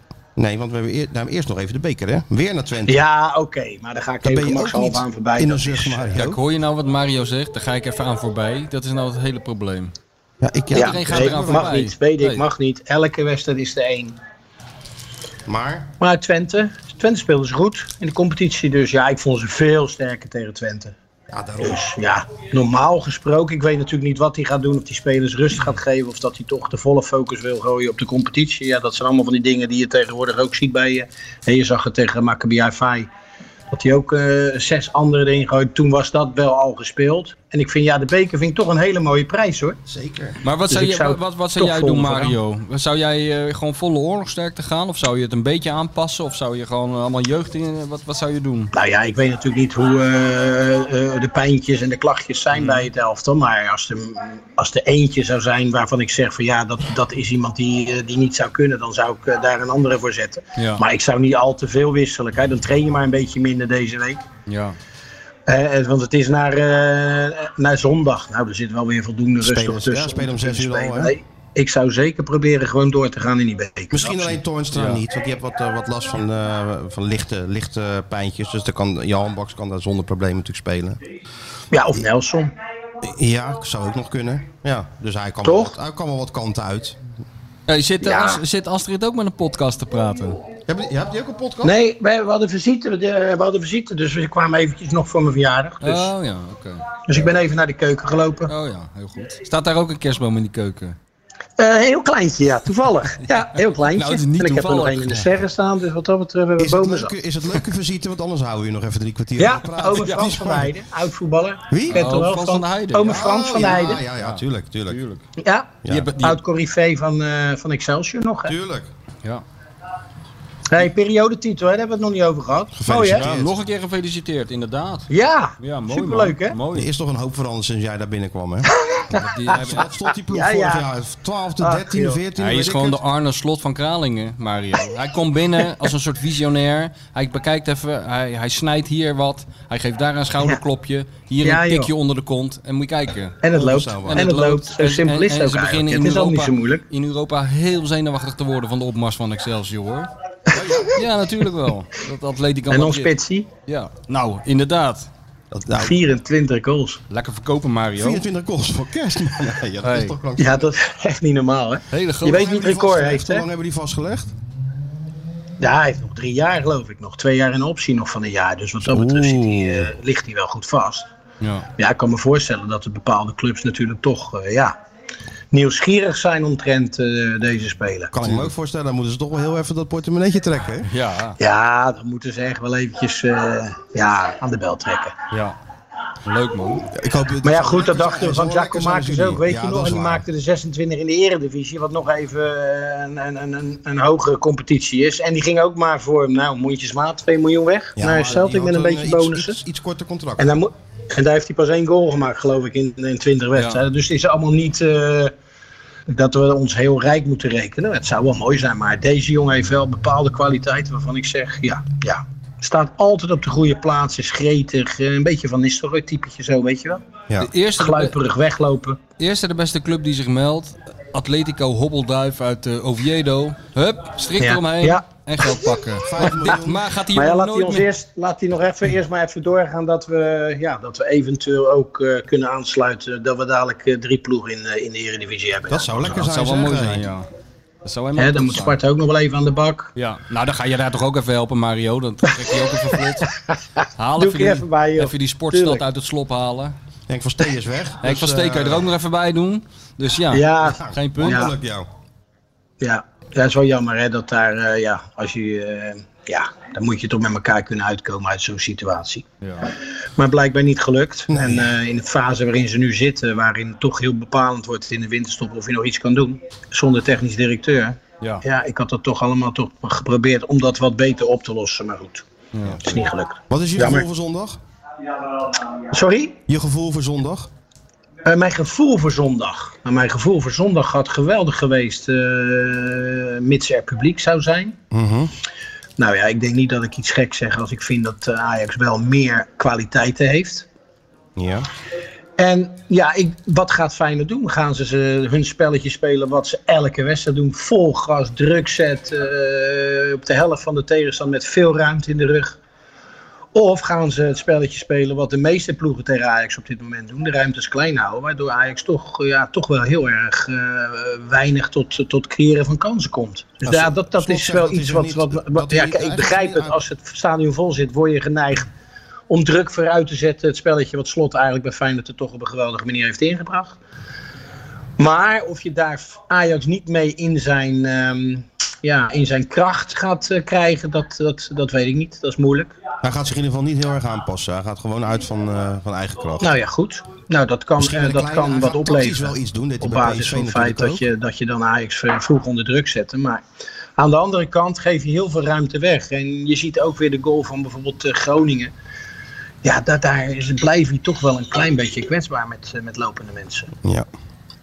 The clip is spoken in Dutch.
Nee, want we hebben eer- nou, eerst nog even de beker, hè? Weer naar Twente. Ja, oké. maar daar ga ik Dan ben even je ook gemakshalve niet aan voorbij. in Dat een zucht, is- Mario. Kijk, hoor je nou wat Mario zegt? Daar ga ik even aan voorbij. Dat is nou het hele probleem. Ja, ik, ja, Ja, Iedereen gaat nee, eraan mag voorbij. niet. Weet ik, Nee. mag niet. Elke wedstrijd is de één. Maar, Maar Twente, Twente speelde ze goed in de competitie. Dus ja, ik vond ze veel sterker tegen Twente. ja, daarom. Dus ja, normaal gesproken, ik weet natuurlijk niet wat hij gaat doen. Of die spelers rust gaat geven. Of dat hij toch de volle focus wil gooien op de competitie. Ja, dat zijn allemaal van die dingen die je tegenwoordig ook ziet bij je. En je zag het tegen Maccabi Haifa. Dat hij ook eh, zes anderen erin gooit. Toen was dat wel al gespeeld. En ik vind, ja, de beker vind ik toch een hele mooie prijs hoor. Zeker. Maar wat Dus zou, ik je- zou wat, wat- wat zou toch jij doen, volgen, Mario? Zou jij eh, gewoon volle oorlogsterkte gaan? Of zou je het een beetje aanpassen? Of zou je gewoon eh, allemaal jeugd in... Wat, wat zou je doen? Nou ja, ik weet natuurlijk niet hoe eh, eh, de pijntjes en de klachtjes zijn Hmm. bij het elftal. Maar als er, als er eentje zou zijn waarvan ik zeg van ja, dat, dat is iemand die, eh, die niet zou kunnen, dan zou ik eh, daar een andere voor zetten. Ja. Maar ik zou niet al te veel wisselen. Kijk, dan train je maar een beetje minder deze week. Ja. Eh, eh, want het is naar, eh, naar zondag. Nou, er zit wel weer voldoende rust Spelen- nog tussen. ja, spelen om te zes uur al, spelen. hè? Nee, ik zou zeker proberen gewoon door te gaan in die beker. Misschien Absoluut. alleen Toornstra Ja. niet, want die heeft wat, eh, wat last van, eh, van lichte, lichte pijntjes. Dus dan kan, Johan Baks kan daar zonder probleem natuurlijk spelen. Ja, of Nelson. Ja, zou ook nog kunnen. Ja, dus hij kan, Toch? Wel, wat, hij kan wel wat kanten uit. Hey, zit, eh, Ja. As- zit Astrid ook met een podcast te praten? Heb je, heb je ook een podcast? Nee, we, we hadden visite, de- we hadden visite, dus we kwamen eventjes nog voor mijn verjaardag. Dus, Oh ja, oké. dus ik ben even naar de keuken gelopen. Oh ja, heel goed. Staat daar ook een kerstboom in die keuken? Eh, heel kleintje, ja, toevallig. Ja, heel kleintje. Nou, het is niet en ik heb er nog toevallig. één in de serre staan, dus wat dat betreft hebben we Is het, bomen zat. leuke, is het leuke visite? Want anders houden we hier nog even drie kwartier Ja, aan te praten. ome Frans van Heijden, oud voetballer. Wie? Kent hem Oh, wel, Frans van Heijden. Ome Ja, Frans van Oh, ja, Heijden. Ja, ja, tuurlijk, tuurlijk. Tuurlijk. Ja, Ja. Die hebben, die, oud corrivé van, eh, van Excelsior nog. Hè. ja. Hey, periodetitel, hè, daar hebben we het nog niet over gehad. Mooi hè? Ja, nog een keer gefeliciteerd, inderdaad. Ja, Ja, mooi, superleuk man. hè? Er Mooi. is toch een hoop veranderd sinds jij daar binnenkwam, hè? Die hebben- Wat stond die ploeg Ja, ja. vorig jaar? 12e, Ach, 13e, joh. 14e? Hij weet is ik gewoon het. de Arne Slot van Kralingen, Mario. Hij komt binnen als een soort visionair. Hij bekijkt even, hij, hij snijdt hier wat. Hij geeft daar een schouderklopje. Hier Ja, een joh. tikje onder de kont. En moet je kijken. Oh, En het loopt. Onbestaan, En, man. het loopt. Zo En- simpel is en- het en ook ze beginnen eigenlijk. Het in is ook niet Europa- zo moeilijk. In Europa heel zenuwachtig te worden van de opmars van Excelsior. hoor. Ja, natuurlijk wel. Dat Atletico En ons Madrid. Pitsie, Ja. Nou, inderdaad. Dat- nou, 24 goals. Lekker verkopen, Mario. 24 goals voor kerst. man. Ja, ja, dat Hey. is toch lang. Ja, dat is echt niet normaal hè? Hele Je grote. weet wie het record heeft Hoe hè? lang hebben die vastgelegd? Ja, hij heeft nog drie jaar geloof ik nog. Twee jaar een optie nog van een jaar. Dus wat dat betreft zit hij, eh, ligt hij wel goed vast. Ja. Ja, ik kan me voorstellen dat de bepaalde clubs natuurlijk toch eh, ja, nieuwsgierig zijn omtrent eh, deze speler. Kan ik me ook voorstellen. Dan moeten ze toch wel heel even dat portemonneetje trekken. hè? Ja. Ja, dan moeten ze echt wel eventjes eh, ja, aan de bel trekken. ja. Leuk, man. Ik hoop, Maar ja, goed, dus dat dachten we van Jacco Marcus Marcus ook, weet je nog. En die maakte de 26 in de eredivisie, wat nog even eh, een, een, een, een, een hogere competitie is. En die ging ook maar voor, nou, mondjesmaat, 2 miljoen weg naar Celtic met een beetje bonussen. eh, Iets, iets korter contract. En, daar moet- en daar heeft hij pas één goal gemaakt, geloof ik, in, in 20 wedstrijden. Dus het is allemaal niet eh, dat we ons heel rijk moeten rekenen. Het zou wel mooi zijn, maar deze jongen heeft wel bepaalde kwaliteiten waarvan ik zeg, ja, ja. Staat altijd op de goede plaats, is gretig, eh, een beetje van Nistelrooy-typetje zo, weet je wel. Ja. De eerste, Gluiperig weglopen. Eerste de beste club die zich meldt. Atletico Hobbelduif uit eh, Oviedo. Hup, strik Ja. eromheen. Ja. En geld pakken. Vijf Dit miljoen. maar gaat hij Maar ja, hier laat hij, nooit ons meer- eerst, laat hij nog even, eerst maar even doorgaan dat we, ja, dat we eventueel ook eh, kunnen aansluiten. Dat we dadelijk eh, drie ploegen in, eh, in de Eredivisie hebben. Dat zou lekker Dat zijn. zou wel mooi zeg. zijn, ja. Dat zou helemaal Hè, top dan moet zijn. Sparta ook nog wel even aan de bak. Ja, nou dan ga je daar toch ook even helpen, Mario. Dan trek je ook even vlot. Haal Doe even, ik er even bij, die, joh. even die sportstad Tuurlijk. uit het slop halen. Henk van Steen is weg. dus, eh, Henk van Steek kan je er ook nog even bij doen. Dus ja, Ja, geen punt. Ja. Gelukkig jou. Ja, dat is wel jammer hè, dat daar, eh, ja, als je, eh, ja, dan moet je toch met elkaar kunnen uitkomen uit zo'n situatie. Maar blijkbaar niet gelukt. En eh, in de fase waarin ze nu zitten, waarin toch heel bepalend wordt in de winterstop of je nog iets kan doen, zonder technisch directeur. Ja. ja, ik had dat toch allemaal toch geprobeerd om dat wat beter op te lossen, maar goed. Het is niet gelukt. Wat is je Jammer. gevoel voor zondag? Sorry? Je gevoel voor zondag? Eh, mijn gevoel voor zondag. Nou, mijn gevoel voor zondag had geweldig geweest, eh, mits er publiek zou zijn. Nou ja, ik denk niet dat ik iets gek zeg als ik vind dat eh, Ajax wel meer kwaliteiten heeft. Ja. En ja, ik, wat gaat Feyenoord doen? Gaan ze, ze hun spelletje spelen wat ze elke wedstrijd doen? Vol gas, druk zet, eh, op de helft van de tegenstander met veel ruimte in de rug. Of gaan ze het spelletje spelen wat de meeste ploegen tegen Ajax op dit moment doen? De ruimtes klein houden, waardoor Ajax toch, eh, ja, toch wel heel erg eh, weinig tot, tot creëren van kansen komt. Dus Als- ja, dat, dat Slot is zegt wel dat hij iets er wat... niet- wat, dat wat- hij ja, niet- kijk, ik eigenlijk begrijp niet het, uit- als het stadion vol zit, word je geneigd om druk vooruit te zetten. Het spelletje wat Slot eigenlijk bij Feyenoord er toch op een geweldige manier heeft ingebracht. Maar of je daar Ajax niet mee in zijn, ehm, ja, in zijn kracht gaat eh, krijgen, dat, dat, dat weet ik niet. Dat is moeilijk. Hij gaat zich in ieder geval niet heel erg aanpassen. Hij gaat gewoon uit van, eh, van eigen kracht. Nou ja, goed. Nou, dat kan, Misschien eh, met een dat kleine- hij kan wat gaat tactisch opleveren. wel iets doen. Dit op bij basis PSV van het feit dat natuurlijk ook. je, dat je dan Ajax v- vroeg onder druk zette. Maar aan de andere kant geef je heel veel ruimte weg. En je ziet ook weer de goal van bijvoorbeeld eh, Groningen. Ja, daar, daar is, blijf je toch wel een klein beetje kwetsbaar met, eh, met lopende mensen. Ja.